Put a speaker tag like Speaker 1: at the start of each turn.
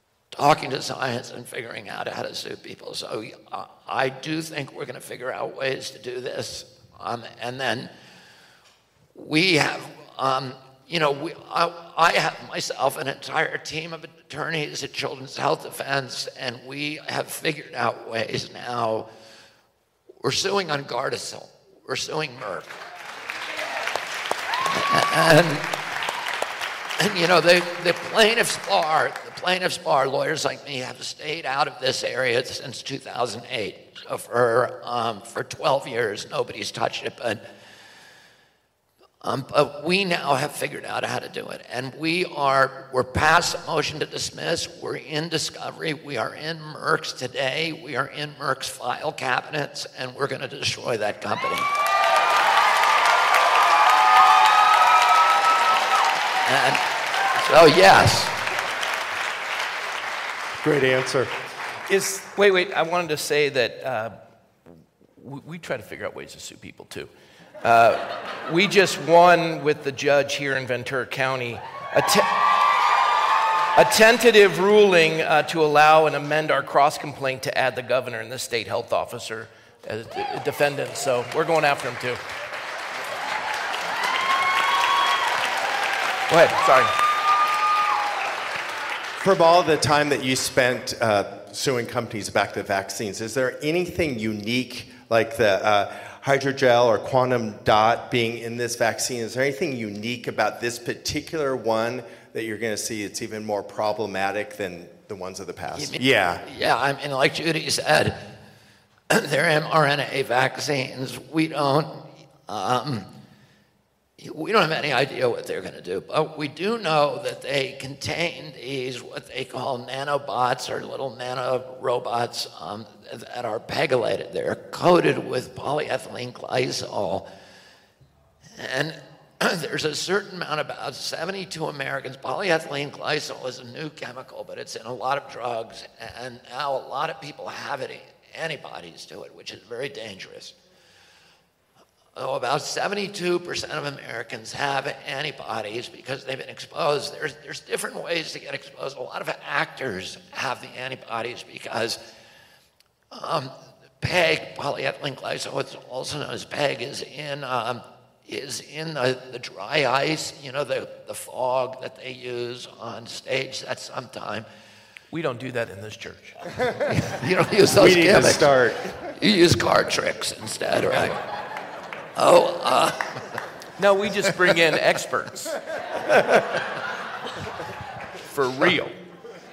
Speaker 1: talking to science, and figuring out how to sue people. So uh, I do think we're going to figure out ways to do this. Um, and then we have um, you know, we, I, I, have myself an entire team of attorneys at Children's Health Defense, and we have figured out ways now. We're suing on Gardasil. We're suing Merck. And, and you know, the, the plaintiff's bar, the plaintiff's bar, lawyers like me have stayed out of this area since 2008. So for, um, for 12 years, nobody's touched it, but um, but we now have figured out how to do it. And we are, we're past a motion to dismiss. We're in discovery. We are in Merck's today. We are in Merck's file cabinets, and we're going to destroy that company. And so, yes.
Speaker 2: Great answer.
Speaker 3: Is, wait, wait, I wanted to say that uh, we, we try to figure out ways to sue people too. Uh, we just won with the judge here in Ventura County. Te- a tentative ruling uh, to allow and amend our cross complaint to add the governor and the state health officer as defendants. So we're going after him too. Go ahead. Sorry.
Speaker 2: From all the time that you spent uh, suing companies about the vaccines, is there anything unique like the uh, hydrogel or quantum dot being in this vaccine? Is there anything unique about this particular one that you're going to see it's even more problematic than the ones of the past?
Speaker 1: mean-
Speaker 2: yeah.
Speaker 1: Yeah, I mean, like Judy said, they're mRNA vaccines. We don't, um, we don't have any idea what they're going to do, but we do know that they contain these what they call nanobots or little nano robots um, that are pegylated. They're coated with polyethylene glycol, and there's a certain amount, about 72 Americans. Polyethylene glycol is a new chemical, but it's in a lot of drugs, and now a lot of people have it, antibodies to it, which is very dangerous. Oh, about 72% of Americans have antibodies because they've been exposed. There's, there's different ways to get exposed. A lot of actors have the antibodies because um, PEG, polyethylene glycol, it's also known as PEG, is in, um, is in the, the dry ice, you know, the, the fog that they use on stage at some time.
Speaker 3: We don't do that in this church.
Speaker 1: You don't use those
Speaker 2: We need to start.
Speaker 1: You use card tricks instead, right? Oh, uh,
Speaker 3: No, we just bring in experts. For real.